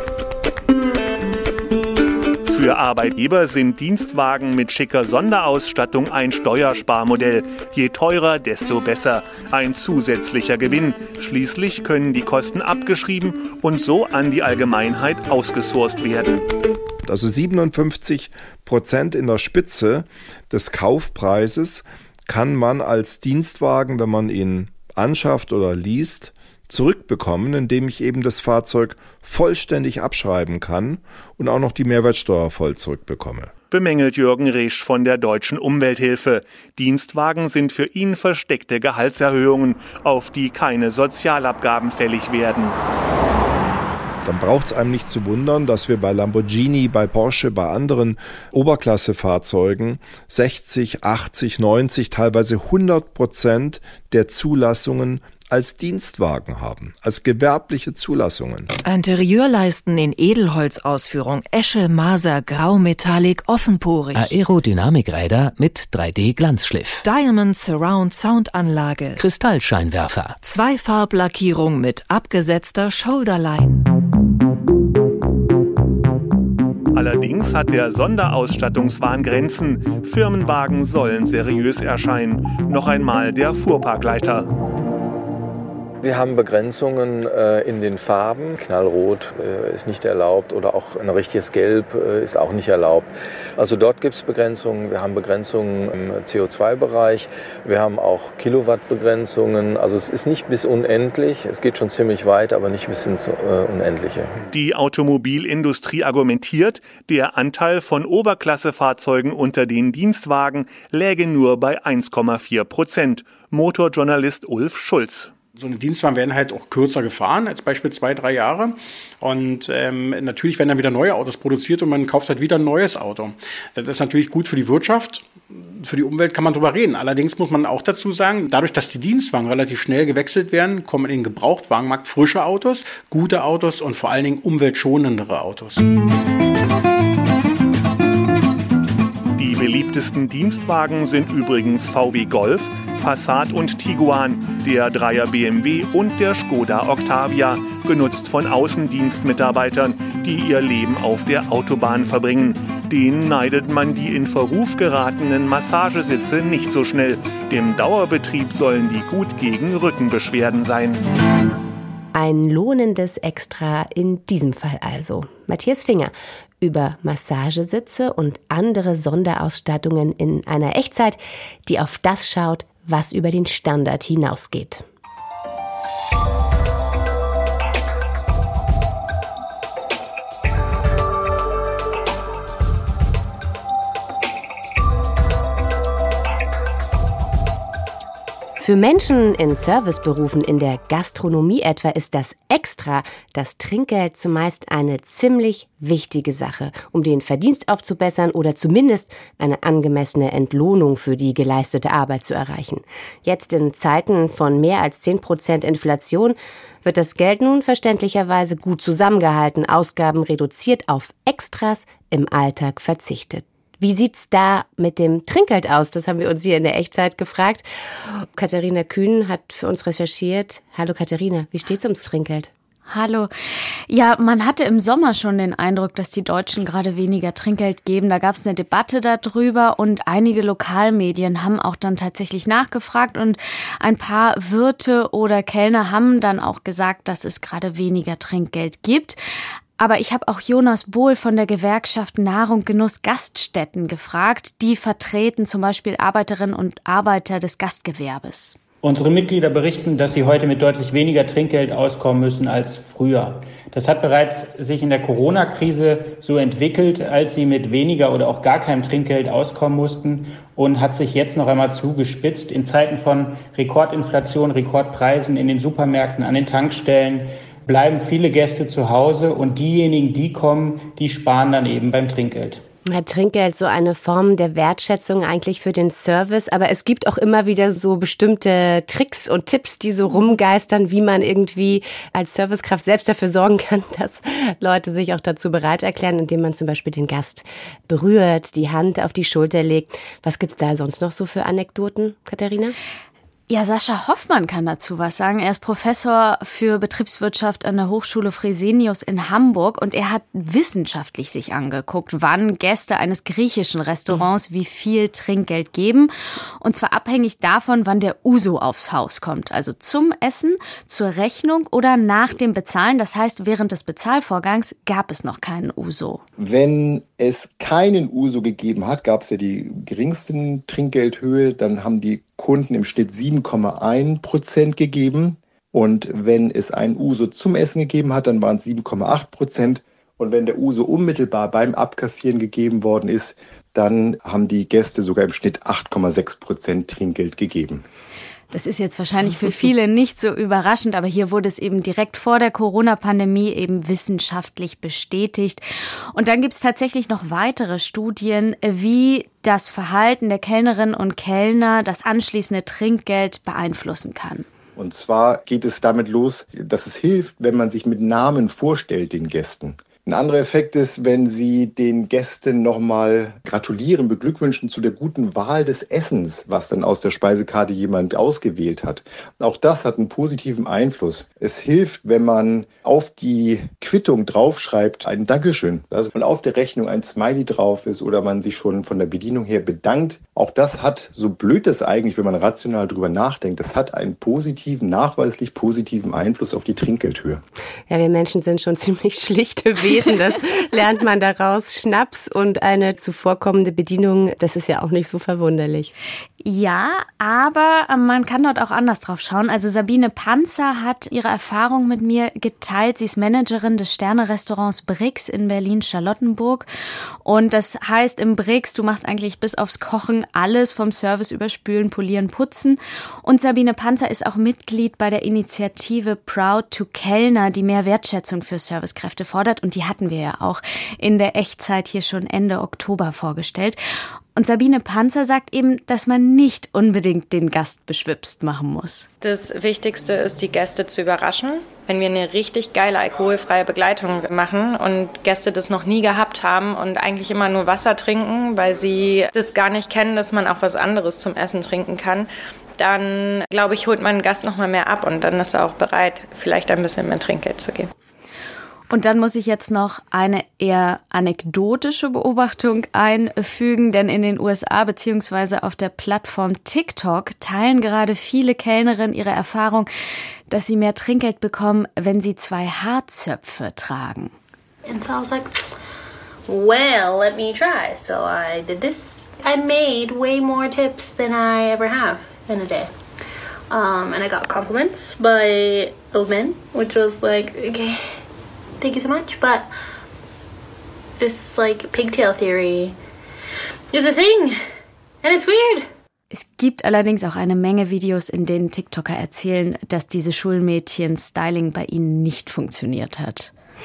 Für Arbeitgeber sind Dienstwagen mit schicker Sonderausstattung ein Steuersparmodell. Je teurer, desto besser. Ein zusätzlicher Gewinn. Schließlich können die Kosten abgeschrieben und so an die Allgemeinheit ausgesourced werden. Also 57 Prozent in der Spitze des Kaufpreises kann man als Dienstwagen, wenn man ihn anschafft oder liest, zurückbekommen, indem ich eben das Fahrzeug vollständig abschreiben kann und auch noch die Mehrwertsteuer voll zurückbekomme. Bemängelt Jürgen Resch von der Deutschen Umwelthilfe. Dienstwagen sind für ihn versteckte Gehaltserhöhungen, auf die keine Sozialabgaben fällig werden dann braucht es einem nicht zu wundern, dass wir bei Lamborghini, bei Porsche, bei anderen Oberklassefahrzeugen 60, 80, 90, teilweise 100 Prozent der Zulassungen als Dienstwagen haben, als gewerbliche Zulassungen. Interieurleisten in Edelholzausführung, Esche, Maser, Graumetallic, offenporig. Aerodynamikräder mit 3D-Glanzschliff. Diamond Surround Soundanlage. Kristallscheinwerfer. Zweifarblackierung mit abgesetzter Shoulderline. Allerdings hat der Sonderausstattungswahn Grenzen. Firmenwagen sollen seriös erscheinen. Noch einmal der Fuhrparkleiter. Wir haben Begrenzungen äh, in den Farben. Knallrot äh, ist nicht erlaubt oder auch ein richtiges Gelb äh, ist auch nicht erlaubt. Also dort gibt es Begrenzungen. Wir haben Begrenzungen im CO2-Bereich. Wir haben auch Kilowattbegrenzungen. Also es ist nicht bis unendlich. Es geht schon ziemlich weit, aber nicht bis ins Unendliche. Die Automobilindustrie argumentiert, der Anteil von Oberklassefahrzeugen unter den Dienstwagen läge nur bei 1,4 Prozent. Motorjournalist Ulf Schulz. So eine Dienstwagen werden halt auch kürzer gefahren, als Beispiel zwei, drei Jahre. Und ähm, natürlich werden dann wieder neue Autos produziert und man kauft halt wieder ein neues Auto. Das ist natürlich gut für die Wirtschaft. Für die Umwelt kann man drüber reden. Allerdings muss man auch dazu sagen, dadurch, dass die Dienstwagen relativ schnell gewechselt werden, kommen in den Gebrauchtwagenmarkt frische Autos, gute Autos und vor allen Dingen umweltschonendere Autos. Die beliebtesten Dienstwagen sind übrigens VW Golf, Passat und Tiguan, der Dreier BMW und der Skoda Octavia, genutzt von Außendienstmitarbeitern, die ihr Leben auf der Autobahn verbringen. Den neidet man die in Verruf geratenen Massagesitze nicht so schnell. Im Dauerbetrieb sollen die gut gegen Rückenbeschwerden sein. Ein lohnendes Extra in diesem Fall also. Matthias Finger über Massagesitze und andere Sonderausstattungen in einer Echtzeit, die auf das schaut, was über den Standard hinausgeht. Für Menschen in Serviceberufen in der Gastronomie etwa ist das Extra, das Trinkgeld zumeist eine ziemlich wichtige Sache, um den Verdienst aufzubessern oder zumindest eine angemessene Entlohnung für die geleistete Arbeit zu erreichen. Jetzt in Zeiten von mehr als 10 Prozent Inflation wird das Geld nun verständlicherweise gut zusammengehalten, Ausgaben reduziert, auf Extras im Alltag verzichtet. Wie sieht's da mit dem Trinkgeld aus? Das haben wir uns hier in der Echtzeit gefragt. Katharina Kühn hat für uns recherchiert. Hallo Katharina, wie steht's ums Trinkgeld? Hallo. Ja, man hatte im Sommer schon den Eindruck, dass die Deutschen gerade weniger Trinkgeld geben. Da gab es eine Debatte darüber und einige Lokalmedien haben auch dann tatsächlich nachgefragt und ein paar Wirte oder Kellner haben dann auch gesagt, dass es gerade weniger Trinkgeld gibt. Aber ich habe auch Jonas Bohl von der Gewerkschaft Nahrung Genuss Gaststätten gefragt. Die vertreten zum Beispiel Arbeiterinnen und Arbeiter des Gastgewerbes. Unsere Mitglieder berichten, dass sie heute mit deutlich weniger Trinkgeld auskommen müssen als früher. Das hat bereits sich in der Corona-Krise so entwickelt, als sie mit weniger oder auch gar keinem Trinkgeld auskommen mussten und hat sich jetzt noch einmal zugespitzt in Zeiten von Rekordinflation, Rekordpreisen in den Supermärkten, an den Tankstellen bleiben viele Gäste zu Hause und diejenigen, die kommen, die sparen dann eben beim Trinkgeld. Trinkgeld so eine Form der Wertschätzung eigentlich für den Service, aber es gibt auch immer wieder so bestimmte Tricks und Tipps, die so rumgeistern, wie man irgendwie als Servicekraft selbst dafür sorgen kann, dass Leute sich auch dazu bereit erklären, indem man zum Beispiel den Gast berührt, die Hand auf die Schulter legt. Was gibt's da sonst noch so für Anekdoten, Katharina? Ja, Sascha Hoffmann kann dazu was sagen. Er ist Professor für Betriebswirtschaft an der Hochschule Fresenius in Hamburg und er hat wissenschaftlich sich angeguckt, wann Gäste eines griechischen Restaurants wie viel Trinkgeld geben. Und zwar abhängig davon, wann der Uso aufs Haus kommt. Also zum Essen, zur Rechnung oder nach dem Bezahlen. Das heißt, während des Bezahlvorgangs gab es noch keinen Uso. Wenn es keinen Uso gegeben hat, gab es ja die geringsten Trinkgeldhöhe, dann haben die Kunden im Schnitt 7,1 Prozent gegeben. Und wenn es ein Uso zum Essen gegeben hat, dann waren es 7,8 Prozent. Und wenn der Uso unmittelbar beim Abkassieren gegeben worden ist, dann haben die Gäste sogar im Schnitt 8,6 Prozent Trinkgeld gegeben. Das ist jetzt wahrscheinlich für viele nicht so überraschend, aber hier wurde es eben direkt vor der Corona-Pandemie eben wissenschaftlich bestätigt. Und dann gibt es tatsächlich noch weitere Studien, wie das Verhalten der Kellnerinnen und Kellner das anschließende Trinkgeld beeinflussen kann. Und zwar geht es damit los, dass es hilft, wenn man sich mit Namen vorstellt den Gästen. Ein anderer Effekt ist, wenn Sie den Gästen nochmal gratulieren, beglückwünschen zu der guten Wahl des Essens, was dann aus der Speisekarte jemand ausgewählt hat. Auch das hat einen positiven Einfluss. Es hilft, wenn man auf die Quittung draufschreibt, ein Dankeschön. Also wenn auf der Rechnung ein Smiley drauf ist oder man sich schon von der Bedienung her bedankt. Auch das hat, so blöd das eigentlich, wenn man rational drüber nachdenkt, das hat einen positiven, nachweislich positiven Einfluss auf die Trinkgeldhöhe. Ja, wir Menschen sind schon ziemlich schlichte Wesen. Wesen. Das lernt man daraus. Schnaps und eine zuvorkommende Bedienung, das ist ja auch nicht so verwunderlich. Ja, aber man kann dort auch anders drauf schauen. Also Sabine Panzer hat ihre Erfahrung mit mir geteilt. Sie ist Managerin des Sterne-Restaurants Brix in Berlin-Charlottenburg. Und das heißt im Brix, du machst eigentlich bis aufs Kochen alles vom Service überspülen, polieren, putzen. Und Sabine Panzer ist auch Mitglied bei der Initiative Proud to Kellner, die mehr Wertschätzung für Servicekräfte fordert. Und die hatten wir ja auch in der Echtzeit hier schon Ende Oktober vorgestellt. Und Sabine Panzer sagt eben, dass man nicht unbedingt den Gast beschwipst machen muss. Das Wichtigste ist, die Gäste zu überraschen. Wenn wir eine richtig geile alkoholfreie Begleitung machen und Gäste das noch nie gehabt haben und eigentlich immer nur Wasser trinken, weil sie das gar nicht kennen, dass man auch was anderes zum Essen trinken kann, dann glaube ich, holt man den Gast noch mal mehr ab und dann ist er auch bereit, vielleicht ein bisschen mehr Trinkgeld zu geben. Und dann muss ich jetzt noch eine eher anekdotische Beobachtung einfügen, denn in den USA beziehungsweise auf der Plattform TikTok teilen gerade viele Kellnerinnen ihre Erfahrung, dass sie mehr Trinkgeld bekommen, wenn sie zwei Haarzöpfe tragen. And so I was like, well, let me try. So I did this. I made way more tips than I ever have in a day. Um, and I got compliments by old men, which was like, okay, thank you so much. But this like pigtail theory is a thing, and it's weird. Es gibt allerdings auch eine Menge Videos, in denen TikToker erzählen, dass diese Schulmädchen-Styling bei ihnen nicht funktioniert hat.